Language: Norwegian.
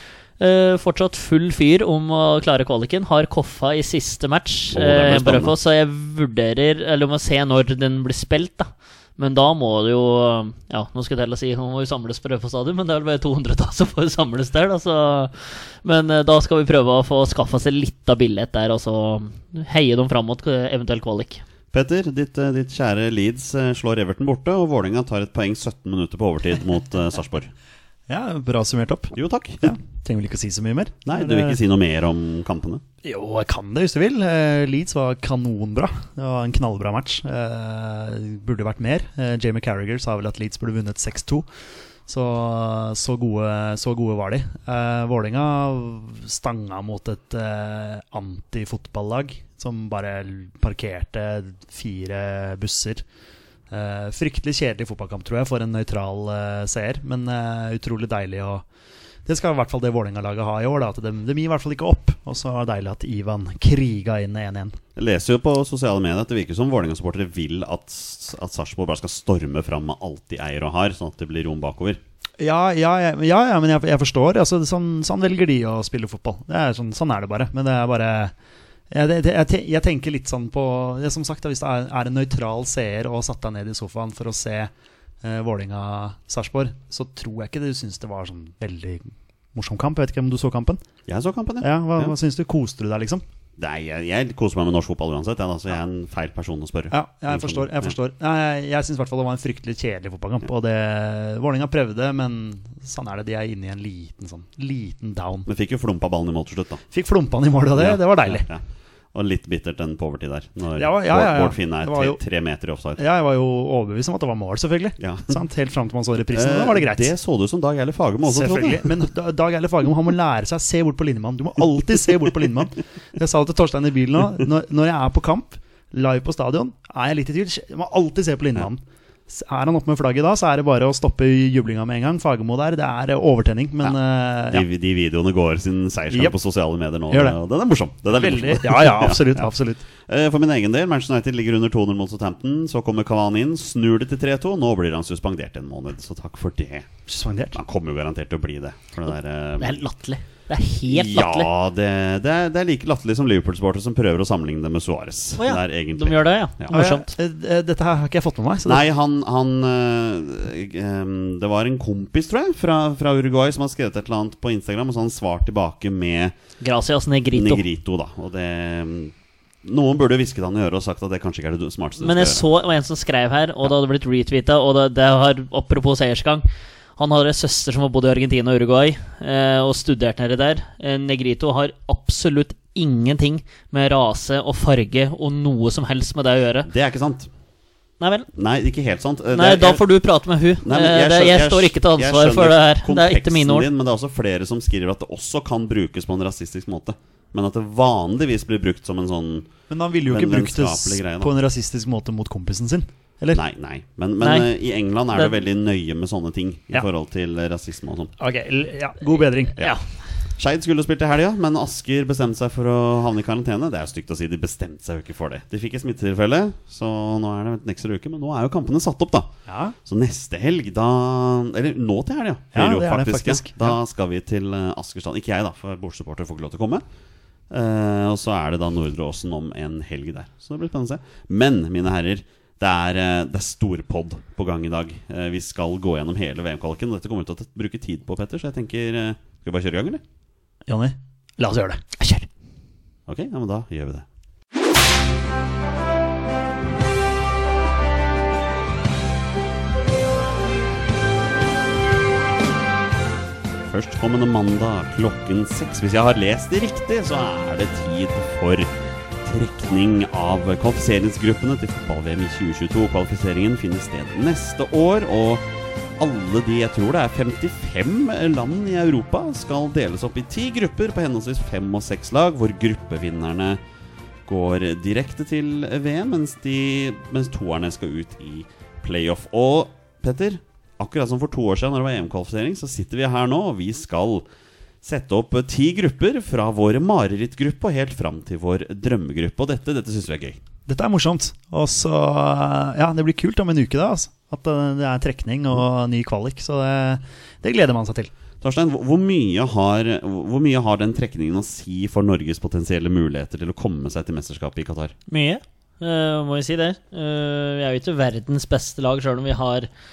Eh, fortsatt full fyr om å klare kvaliken. Har koffa i siste match, Å, det blir eh, på spennende. Raufoss, så jeg vurderer Eller må se når den blir spilt, da. Men da må det jo eh, Ja, nå skulle jeg til å si Hun må jo samles på Raufoss stadion, men det er vel bare 200 da som får samles der, da, så Men eh, da skal vi prøve å få skaffa seg litt av billett der, og så heie dem fram mot eh, eventuell kvalik. Petter, ditt, eh, ditt kjære Leeds eh, slår Everton borte, og Vålerenga tar et poeng 17 minutter på overtid mot eh, Sarpsborg. Ja, bra summert opp. Jo takk. Ja, Trenger vel ikke å si så mye mer? eh, Nei, du vil ikke si noe mer om kampene? Jo, jeg kan det hvis du vil. Eh, Leeds var kanonbra. Det var en knallbra match. Eh, burde vært mer. Eh, Jamie Carragher sa vel at Leeds burde vunnet 6-2. Så, så, gode, så gode var de. Eh, Vålinga stanga mot et eh, antifotballag som bare parkerte fire busser. Eh, fryktelig kjedelig fotballkamp, tror jeg, for en nøytral eh, seer. Men eh, utrolig deilig å det skal i hvert fall det Vålerenga-laget ha i år. Da, at de, de gir i hvert fall ikke opp. Og så er det deilig at Ivan kriga inn 1-1. Jeg leser jo på sosiale medier at det virker som Vålerenga-supportere vil at, at Sarpsborg bare skal storme fram med alt de eier og har, sånn at det blir rom bakover. Ja, ja, ja, ja, ja men jeg, jeg forstår. Altså, sånn, sånn velger de å spille fotball. Det er sånn, sånn er det bare. Men det er bare jeg, det- det- jeg, te- jeg tenker litt sånn på det, Som sagt, da, hvis det er, er en nøytral seer og satt deg ned i sofaen for å se eh, Vålerenga-Sarpsborg, så tror jeg ikke du syns det var sånn veldig morsom kamp. Jeg vet ikke om du så kampen? Jeg så kampen, jeg. Ja, Hva, hva syns du? Koste du deg, liksom? Nei, jeg, jeg koser meg med norsk fotball uansett. Jeg, altså, jeg er en feil person å spørre. Ja, jeg forstår. Jeg forstår Nei, Jeg, jeg syns i hvert fall det var en fryktelig kjedelig fotballkamp. Og det Vålerenga prøvde, men sånn er det. De er inne i en liten sånn Liten down. Men fikk jo flumpa ballen i mål til slutt, da. Fikk flumpa han i mål, og det, Ja, det var deilig. Ja, ja. Og litt bittert den på overtid der, når Ja, ja, ja, ja. Bård Finn er Det var tre, jo- tre meter i offside. Ja, jeg var jo overbevist om at det var mål, selvfølgelig. Ja. Sant? Helt fram til man så reprisen. og Da var det greit. Eh, Det så det ut som Dag Eile Fagermo også, trodde Selvfølgelig. jeg. Men Da- Dag Eile Fagermo han må lære seg å se bort på linjemann. Du må alltid se bort på linjemann. Jeg sa det til Torstein i bilen nå. Når, når jeg er på kamp, live på stadion, er jeg litt i tvil. Jeg må alltid se på linjemannen. S- Er han oppe med flagget da, så er det bare å stoppe jublinga med en gang. Fagermo der, det er eh, overtenning, men eh, ja. De, de videoene går sin seierskamp Jep. på sosiale medier nå. Gjør det. Og den er morsom. Den er veldig Veldig, morsom. ja, ja, absolutt. absolutt Eh, For min egen del, Manchester United ligger under 2-0 mot Southampton. Så kommer Cavani inn, snur det til 3-2. Nå blir han suspendert en måned, så takk for det. Suspendert. Han kommer jo garantert til å bli det. For det der, eh, Det er latterlig. Det er helt latterlig. ja, det, det, er, det er like latterlig som Liverpool-sportere som prøver å sammenligne det med Suárez. Å ja, Det er egentlig- De gjør det, ja. Ja. Morsomt. Eh, eh, Dette her har ikke jeg fått med meg. Så det, Nei, han, han øh, ehm, Det var en kompis, tror jeg, fra, fra Uruguay som har skrevet et eller annet på Instagram, og så har han svart tilbake med Gracias negrito. Negrito, da. Og det Noen burde hvisket han i øret og sagt at det kanskje ikke er det smarteste du Men jeg skal så det var en som skrev her, og det hadde blitt retweeta, og det, det har, apropos seiersgang Han har en søster som har bodd i Argentina og Uruguay, eh, og studert nede der. Eh, Negrito har absolutt ingenting med rase og farge og noe som helst med det å gjøre. gjøre. Det er ikke sant. Nei vel. Nei, ikke helt sant. Eh, Nei, det er- da får du prate med hun. Nei, men Eh, det, skjønner- jeg står ikke til jeg ansvar for det skjønner her. Det er ikke mine konteksten ord. Din, men det er også flere som skriver at det også kan brukes på en rasistisk måte. Men at det vanligvis blir brukt som en sånn men han ville jo ikke Men brukt det vennskapelig s- greie, da. på en rasistisk måte mot kompisen sin. Eller? Nei, nei. Men, men Nei. eh, i England er det Det- veldig nøye med sånne ting i Ja. forhold til rasisme og sånn. Ok, l- ja, God bedring. Ja. Skeid skulle spilt i helga, men Asker bestemte seg for å havne i karantene. Det er jo stygt å si, de bestemte seg jo ikke for det. De fikk et smittetilfelle, så nå er det en ekstra uke. Men nå er jo kampene satt opp, da. Ja. Så neste helg, da Eller nå til helga, blir Ja, det jo det er det faktisk. faktisk. Ja. Da skal vi til eh, Asker stadion. Ikke jeg, da, for bortsupporter får ikke lov til å komme. Eh, og så er det da Nordre Åsen om en helg der. Så det blir spennende å se. Men, mine herrer, det er, eh, det er storpod på gang i dag. Eh, vi skal gå gjennom hele VM-kvaliken. Dette kommer vi til å bruke tid på, Petter, så jeg tenker eh, Skal vi bare kjøre i gang, eller? Jonny, la oss gjøre det. Kjør. Ok, ja, men da gjør vi det. Førstkommende mandag klokken seks. Hvis jeg har lest det riktig, så er det tid for trekning av kvalifiseringsgruppene til fotball-VM i 2022. Kvalifiseringen finner sted neste år, og alle de, jeg tror det er 55 land i Europa, skal deles opp i ti grupper på henholdsvis fem og seks lag, hvor gruppevinnerne går direkte til VM, mens, de, mens toerne skal ut i playoff. Og Petter, akkurat som for to år siden når det var EM-kvalifisering, så sitter vi her nå, og vi skal sette opp ti grupper fra vår marerittgruppe og helt fram til vår drømmegruppe. Og dette, dette syns vi er gøy. Dette er morsomt. Og så eh, Ja, det blir kult om en uke, da. Altså. At eh, det er trekning og ny kvalik. Så det, det gleder man seg til. Torstein, hvor- hvor mye, har, hvor mye har den trekningen å si for Norges potensielle muligheter til å komme seg til mesterskapet i Qatar? Mye, eh, må jeg si det. Eh, vi er jo ikke verdens beste lag, sjøl om vi har